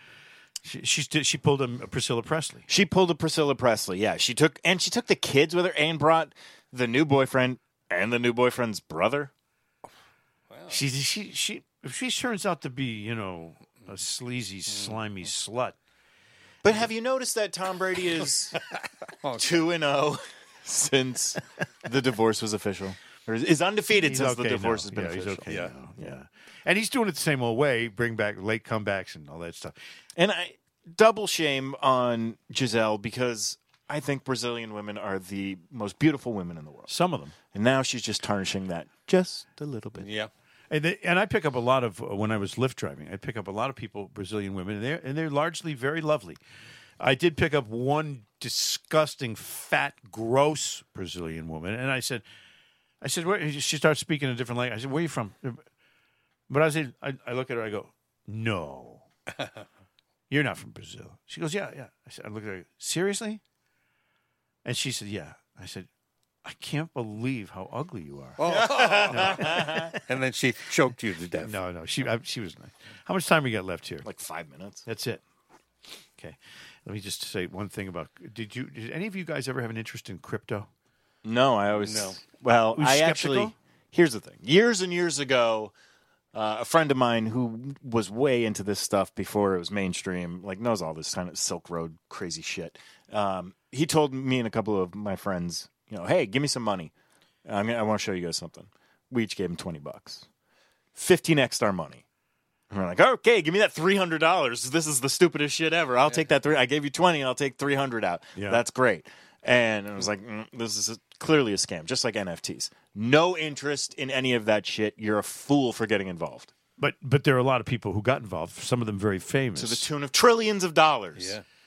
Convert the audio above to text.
She she, st- she pulled a a Priscilla Presley. She pulled a Priscilla Presley. Yeah, she took and she took the kids with her and brought the new boyfriend and the new boyfriend's brother. She she she if she turns out to be you know a sleazy slimy slut. But have you noticed that Tom Brady is Oh, two and zero since the divorce was official, or is- is undefeated since the okay now. divorce has been yeah, he's official? okay Yeah. now. Yeah, and he's doing it the same old way. Bring back late comebacks and all that stuff. And I double shame on Giselle because I think Brazilian women are the most beautiful women in the world, Some of them. and now she's just tarnishing that just a little bit. Yeah. And, they, and I pick up a lot of uh, when I was Lyft driving. I pick up a lot of people, Brazilian women, and they're and they're largely very lovely. I did pick up one disgusting, fat, gross Brazilian woman, and I said, I said, where? She starts speaking a different language. I said, where are you from? But I said, I, I look at her, I go, no, you're not from Brazil. She goes, yeah, yeah. I said, I look at her, seriously? And she said, yeah. I said, I can't believe how ugly you are. And then she choked you to death. No, no, she I, she was nice. How much time we got left here? Like five minutes. That's it. Okay, let me just say one thing about. Did you? Did any of you guys ever have an interest in crypto? No, I always Well, you I skeptical? actually. Here's the thing. Years and years ago, Uh, a friend of mine who was way into this stuff before it was mainstream, like knows all this kind of Silk Road crazy shit. Um, he told me and a couple of my friends, you know, hey, give me some money. I'm gonna, I want to show you guys something. We each gave him twenty bucks, fifteen x our money. And we're like, okay, give me that three hundred dollars. This is the stupidest shit ever. I'll take that three. I gave you twenty, and I'll take three hundred out. That's great. And I was like, mm, this is a, clearly a scam, just like NFTs. No interest in any of that shit. You're a fool for getting involved But but there are a lot of people who got involved. Some of them very famous. to the tune of trillions of dollars. Yeah.